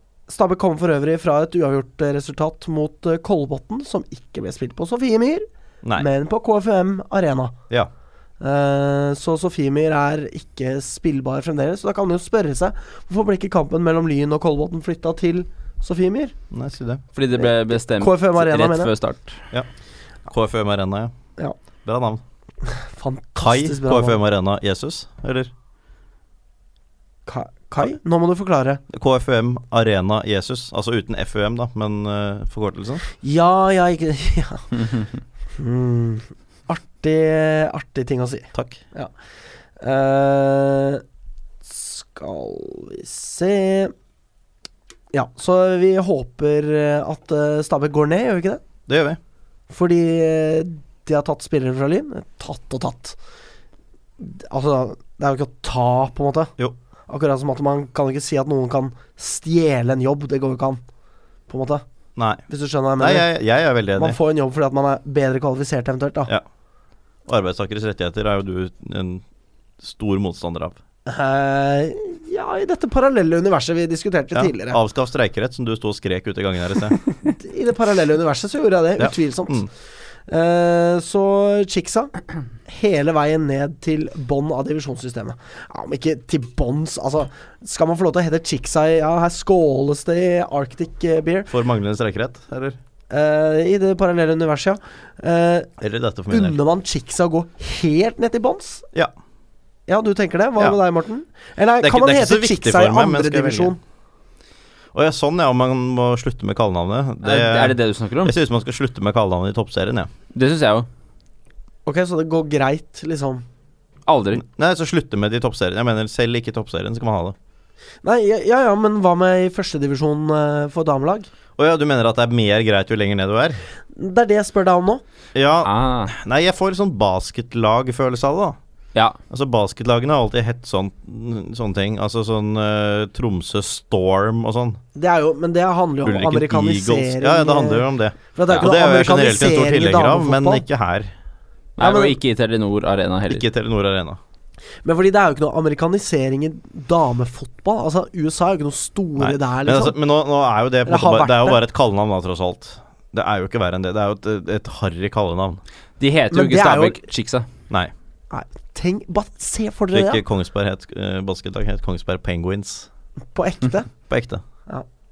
Stabæk kom for øvrig fra et uavgjort eh, resultat mot eh, Kolbotn, som ikke ble spilt på Sofiemyr. Nei. Men på KFUM Arena. Ja. Eh, så Sofiemyr er ikke spillbar fremdeles. Så da kan man jo spørre seg hvorfor ble ikke kampen mellom Lyn og Kolbotn flytta til Sofiemyr? Nei, si det. Fordi det ble bestemt KFUM Arena, rett mener jeg. før start. KFUM Arena, ja. Ja. Bra navn. Kai Fantastisk bra. navn. KFUM Arena Jesus, eller? Ka- Kai? Nå må du forklare. KFUM Arena Jesus, altså uten FUM, da, men eh, forkortelsen. Ja, ja, ikke ja. Mm. Artig, artig ting å si. Takk. Eh, skal vi se Ja, så vi håper eh, at eh, Stabæk går ned, gjør vi ikke det? Det gjør vi. Fordi eh, de har tatt spillere fra Lyn. Tatt og tatt. Altså, det er jo ikke å ta, på en måte. Jo. Akkurat som at man kan ikke si at noen kan stjele en jobb. Det går jo ikke an, på en måte. Nei. Hvis du skjønner hva jeg Nei, mener. jeg, jeg er veldig enig. Man får en jobb fordi at man er bedre kvalifisert, eventuelt. da Ja. Arbeidstakeres rettigheter er jo du en stor motstander av. Eh, ja, i dette parallelle universet vi diskuterte Ja. tidligere. Avskaff streikerett, som du sto og skrek ute i gangen her i sted. I det parallelle universet så gjorde jeg det, Ja. utvilsomt. Mm. Eh, så Chicksa hele veien ned til bånn av divisjonssystemet. Ja, men ikke til bånns, altså. Skal man få lov til å hete Chicksa i Ja, her skåles det i Arctic eh, Beer. For manglende streikerett, eller? eh, i det parallelle universet, ja. Eh, Eller dette for min del. unner man chicksa å gå helt ned til bånns? Ja. Ja, du tenker det? Hva Ja. med deg, Morten? Eller Det er kan ikke- man det er ikke hete så viktig chicksa i for meg, men skal jeg andredivisjon? Og ja, sånn, ja, om man må slutte med kallenavnet. Det, er, er det det du snakker om? Jeg synes man skal slutte med kallenavnet i toppserien, jeg. Det syns jeg jo. Ok, så det går greit, liksom. Aldri. Nei, så slutte med det i toppserien. Jeg mener, selv ikke i toppserien skal man ha det. Nei, ja ja, ja, men hva med i førstedivisjon uh, for damelag? Å ja, du mener at det er mer greit jo lenger ned du er? Det er det jeg spør deg om nå. Ja, Ah, nei, jeg får sånn basketlag-følelse av det, da. ja. Altså Basketlagene har alltid hett sånn, sånne ting. Altså sånn eh, Tromsø Storm og sånn. Det er jo, men det handler jo om Ulriken Eagles. amerikanisering. Ja, ja, det handler jo om det. eh, For det er Og jo det ikke er noe jo jeg generelt en stor amerikanisering i tilhenger av, men damefotball. ikke her. Nei, Ja, men- og ikke i Telenor Arena heller. Ikke Telenor Arena. Men fordi det er jo ikke noe amerikanisering i damefotball. Altså, USA er jo ikke noe store Nei, der, Men, altså, liksom. men nå, nå er jo det på en Eller har måte bare, Det vært er jo det. bare et kallenavn, da, tross alt. Det er jo ikke verre enn det. Det er jo et, et harry kallenavn. De heter Men jo ikke det er jo- Stabæk Chicksa. Nei. Tenk, bare se for Så dere det ikke Kongsberg het eh, basketlag, het Kongsberg Penguins. ja, på ekte. På ekte.